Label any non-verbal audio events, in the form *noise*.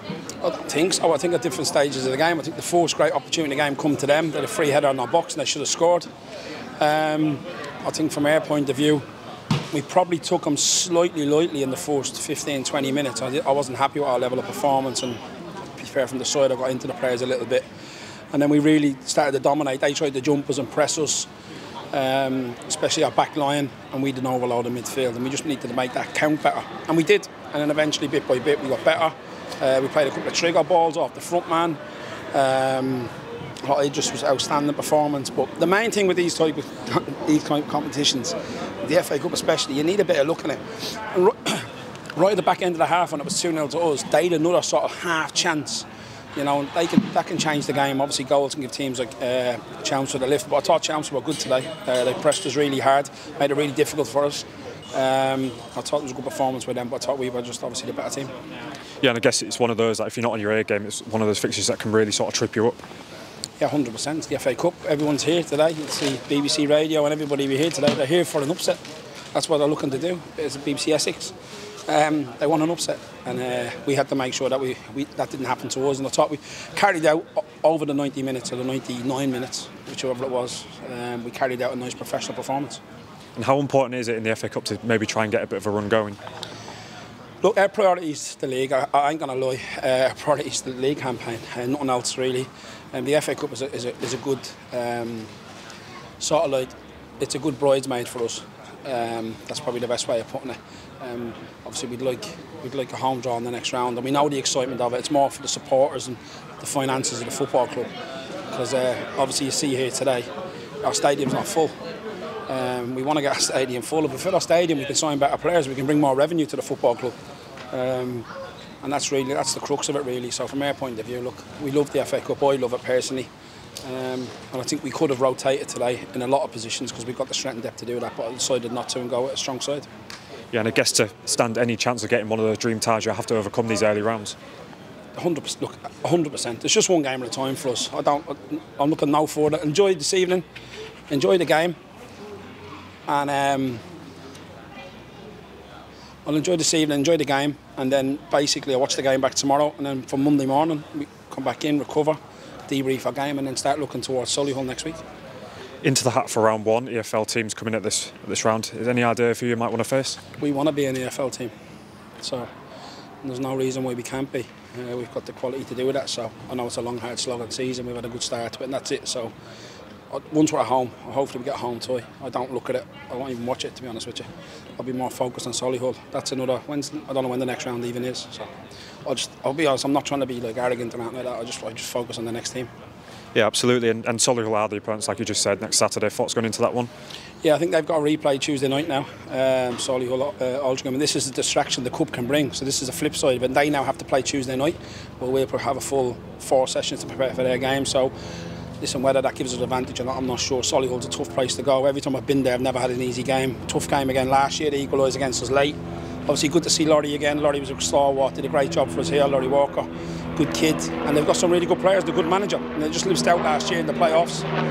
I think so. I think at different stages of the game. I think the first great opportunity in the game come to them. They had a free header on our box and they should have scored. Um, I think from our point of view, we probably took them slightly lightly in the first 15, 20 minutes. I, I wasn't happy with our level of performance and to be fair from the side I got into the players a little bit. And then we really started to dominate. They tried to jump us and press us um, especially our back line, and we didn't overload the midfield, and we just needed to make that count better, and we did. And then eventually, bit by bit, we got better. Uh, we played a couple of trigger balls off the front man. Um, it just was outstanding performance. But the main thing with these type of *laughs* these competitions, the FA Cup especially, you need a bit of luck in it. *coughs* Right at the back end of the half, when it was 2 0 to us, they had another sort of half chance you know, they can that can change the game. Obviously, goals can give teams like uh, a lift. But I thought Chelmsford were good today. Uh, they pressed us really hard, made it really difficult for us. Um, I thought it was a good performance with them, but I thought we were just obviously the better team. Yeah, and I guess it's one of those that if you're not on your A game, it's one of those fixtures that can really sort of trip you up. Yeah, 100%. It's the FA Cup. Everyone's here today. It's the BBC Radio and everybody we're here today. They're here for an upset. That's what they're looking to do. It's BBC Essex. Um, they won an upset, and uh, we had to make sure that we, we, that didn't happen to us. And I thought we carried out over the 90 minutes or the 99 minutes, whichever it was. Um, we carried out a nice professional performance. And how important is it in the FA Cup to maybe try and get a bit of a run going? Look, our priority is the league. I, I ain't gonna lie. Uh, our priority is the league campaign, and uh, nothing else really. And um, the FA Cup is a, is a, is a good um, sort of like it's a good bridesmaid for us. Um, that's probably the best way of putting it. Um, obviously, we'd like we'd like a home draw in the next round, and we know the excitement of it. It's more for the supporters and the finances of the football club, because uh, obviously you see here today, our stadium's not full. Um, we want to get our stadium full. If we fill our stadium, we can sign better players. We can bring more revenue to the football club. Um, and that's really that's the crux of it really so from our point of view look we love the FA Cup I love it personally um, and I think we could have rotated today in a lot of positions because we've got the strength and depth to do that but I decided not to and go with a strong side yeah, and I guess to stand any chance of getting one of those dream ties, you have to overcome these early rounds. 100%. Look, 100%. It's just one game at a time for us. I don't. I'm looking now forward. Enjoy this evening. Enjoy the game. And um, I'll enjoy this evening. Enjoy the game, and then basically I watch the game back tomorrow, and then from Monday morning we come back in, recover, debrief our game, and then start looking towards Solihull next week into the hat for round one. EFL teams coming at this this round. Is any idea who you might want to face? We want to be an EFL team, so there's no reason why we can't be. Uh, we've got the quality to do that. So I know it's a long, hard, slogging season. We've had a good start and that's it. So once we're at home, hopefully we get home toy. I don't look at it. I won't even watch it to be honest with you. I'll be more focused on Solihull. That's another. When's, I don't know when the next round even is. So I'll just. I'll be honest. I'm not trying to be like arrogant or anything like that. I just. I just focus on the next team. Yeah, absolutely. And, and Solihull are the opponents, like you just said, next Saturday. Thoughts going into that one? Yeah, I think they've got a replay Tuesday night now. Um, Solihull, uh, Altrincham, and this is the distraction the cup can bring. So this is a flip side But. They now have to play Tuesday night. Well, we'll have a full four sessions to prepare for their game. So listen, whether that gives us an advantage or not, I'm not sure. Solihull's a tough place to go. Every time I've been there, I've never had an easy game. Tough game again last year. They equalised against us late. Obviously, good to see Laurie again. Laurie was a stalwart, did a great job for us here. Laurie Walker good kid, and they've got some really good players, they're good manager, and they just lived out last year in the playoffs.